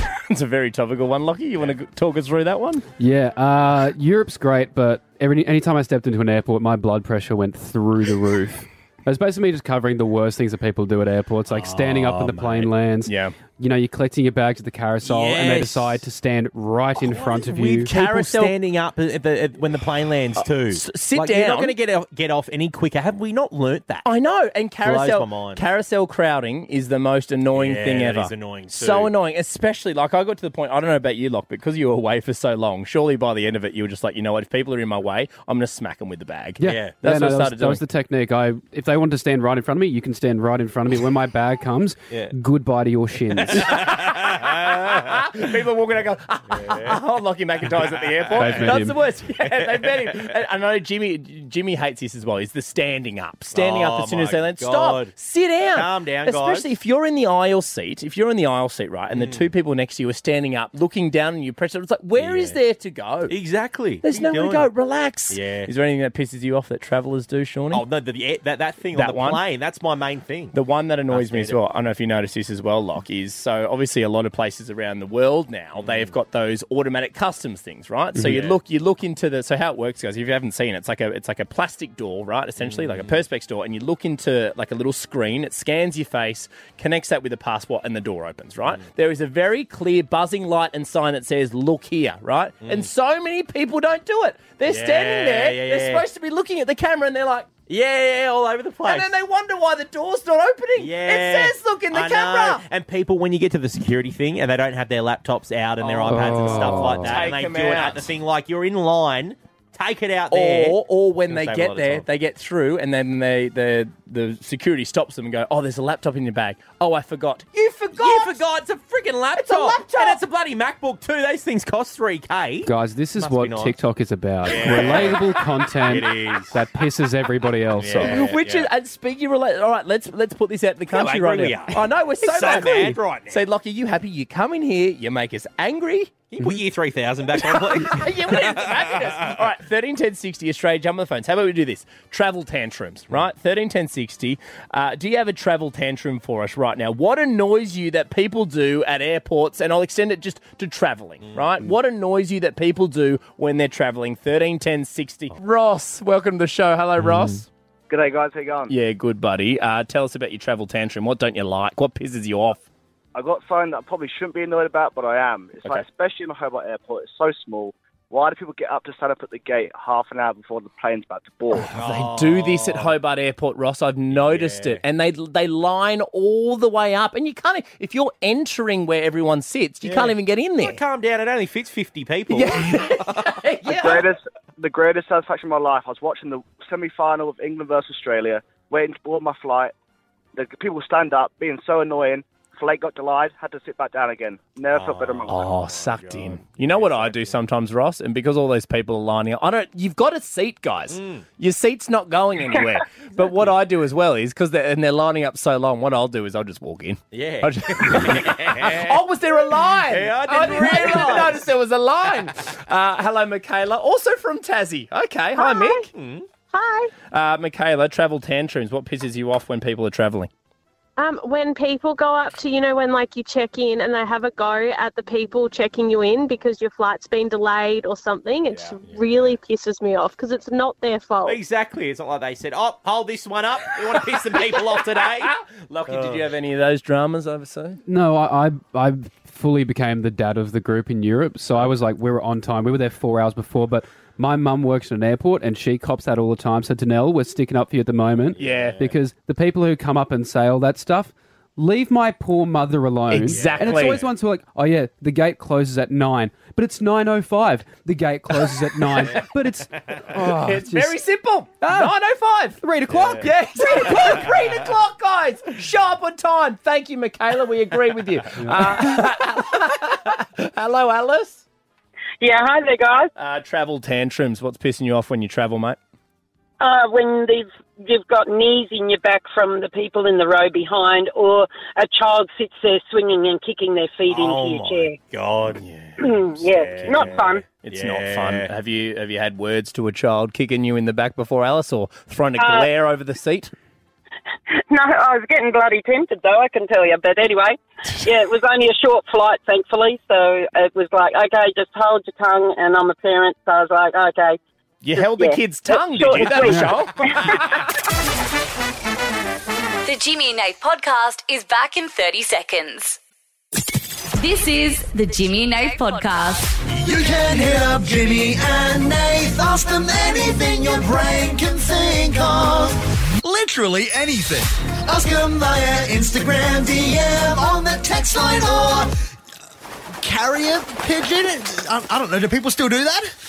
it's a very topical one, Lockie. You want to talk us through that one? Yeah, uh, Europe's great, but every anytime I stepped into an airport, my blood pressure went through the roof. It was basically me just covering the worst things that people do at airports, like standing Oh up when the plane lands. Yeah, you know, you're collecting your bags at the carousel, and they Yes. decide to stand right in front of you. With carousel standing up at the, at, when the plane lands too. Uh, sit Like, You're not down. going to get off, get off any quicker. Have we not learnt that? I know. And Blows my carousel mind. carousel crowding is the most annoying Yeah, thing that ever. is annoying So too. annoying, especially like I got to the point. I don't know about you, Lock, because you were away for so long. Surely by the end of it, you were just like, you know what? If people are in my way, I'm going to smack them with the bag. that's no, what I that, started was, that doing. was the technique. I if they want to stand right in front of me, you can stand right in front of me. When my bag comes, Yeah. goodbye to your shins. McIntyres. People walking out go, ah, ah, ah, ah, Lockie McIntyre's at the airport. They've met That's him. the worst. Yeah, they've met him. And I know Jimmy Jimmy hates this as well. Is the standing up. Standing up Oh, as soon as my they land. Stop. God. Sit down. Calm down, guys. Hmm. Especially if you're in the aisle seat, if you're in the aisle seat, right, and the two people next to you are standing up, looking down and you press it, it's like, where is there to go? Exactly. There's What are you nowhere to go. doing? Relax. Yeah. Is there anything that pisses you off that travellers do, Shawnee? Oh no, the, the, that that thing That on the one? plane. That's my main thing. The one that annoys me as Outstanding. well, I don't know if you noticed this as well, Locke, is so obviously a lot of places around the world now, they've got those automatic customs things, right? So you Mhm. look you look into the so how it works, guys, if you haven't seen it, it's like a it's like a plastic door, right? Essentially, like a perspex door, and you look into like a little screen, it scans your face, connects that with a passport, and the door opens, right? There is a very clear buzzing light and sign that says, look here, right? And so many people don't do it. They're standing Mm. Yeah, there, yeah, they're yeah. supposed to be looking at the camera and they're like Yeah, yeah, all over the place. and then they wonder why the door's not opening. Yeah. It says, look in the I know. camera. And people, when you get to the security thing and they don't have their laptops out and their Oh. iPads and stuff like Oh. that, and they Take 'em do it out. at the thing like you're in line, take it out there. Or, or when they It'll save a lot get of there, time. they get through, and then they, the the security stops them and go, "Oh, there's a laptop in your bag. Oh, I forgot. you forgot. You forgot. It's a freaking laptop. It's a laptop. and it's a bloody MacBook too. Those things cost three k. Guys, this is Must what be nice. TikTok is about. Yeah. Relatable content It is. that pisses everybody else off. Which is and speaking related. All right, let's let's put this out in the country angry right we now. are. I know we're so, It's so mad. mad right now. Say, Lockie, you happy? You come in here, you make us angry. Mm-hmm. Can you put year three thousand back on, please? yeah, what is happiness? All right, thirteen ten sixty Australia. Jump on the phones. How about we do this? Travel tantrums, right? Thirteen ten sixty. Uh, do you have a travel tantrum for us right now? What annoys you that people do at airports? And I'll extend it just to traveling, right? What annoys you that people do when they're traveling? Thirteen ten sixty. Oh. Ross, welcome to the show. Hello, Ross. G'day, guys. How you going? Yeah, good buddy. Uh, tell us about your travel tantrum. What don't you like? What pisses you off? I got something that I probably shouldn't be annoyed about, but I am. It's like, Okay. especially in the Hobart Airport, it's so small. Why do people get up to stand up at the gate half an hour before the plane's about to board? They do this at Hobart Airport, Ross. I've noticed it, and they they line all the way up, and you can't. e, If you're entering where everyone sits, you Yeah. can't even get in there. Calm down. It only fits fifty people. The greatest, the greatest satisfaction of my life. I was watching the semi-final of England versus Australia, waiting to board my flight. The people stand up, being so annoying. Flight got delayed, had to sit back down again. Never felt better in my life. Oh, sucked in. You know what I do sometimes, Ross, and because all those people are lining up, I don't. You've got a seat, guys. Mm. Your seat's not going anywhere. But what I do as well is because they're and they're lining up so long. What I'll do is I'll just walk in. Yeah. I just- oh, was there a line? Yeah, I I didn't, didn't even realise. notice there was a line. Uh, hello, Michaela, also from Tassie. Okay, hi, Hmm. Mick. Hi. Uh, Michaela, travel tantrums. What pisses you off when people are travelling? Um, when people go up to, you know, when like you check in and they have a go at the people checking you in because your flight's been delayed or something, it just really pisses me off because it's not their fault. Exactly. It's not like they said, "Oh, hold this one up. We want to piss some people off today." Lockie, did you have any of those dramas overseas? No, I, I I fully became the dad of the group in Europe. So I was like, we were on time. We were there four hours before, but my mum works in an airport and she cops that all the time. So Danelle, we're sticking up for you at the moment. Yeah. Because the people who come up and say all that stuff. Leave my poor mother alone. Exactly. And it's always ones who are like, oh yeah, the gate closes at nine, but it's nine oh five. The gate closes at nine, but it's oh, it's just- very simple. 905. 3 o'clock. Yeah, 3 o'clock. 3 o'clock, guys. Sharp on time. Thank you, Michaela. We agree with you. Uh, hello, Alice. Yeah, hi there, guys. Uh, travel tantrums. What's pissing you off when you travel, mate? Uh, when they've you've got knees in your back from the people in the row behind, or a child sits there swinging and kicking their feet Oh into your chair. God. yeah, not fun. It's not fun. Have you have you had words to a child kicking you in the back before Alice or thrown a Uh, glare over the seat? No, I was getting bloody tempted though, I can tell you. But anyway, yeah, it was only a short flight, thankfully. So it was like, okay, just hold your tongue. And I'm a parent, so I was like, okay. You Just- held the yeah. kid's Just tongue, did short you? and That'll sweet. show. The Jimmy and Nate podcast is back in 30 seconds. This is the Jimmy and Nate podcast. You can hit up Jimmy and Nate. Ask them anything your brain can think of. Literally anything. Ask them via Instagram DM on the text line or carrier pigeon. I, I don't know. Do people still do that?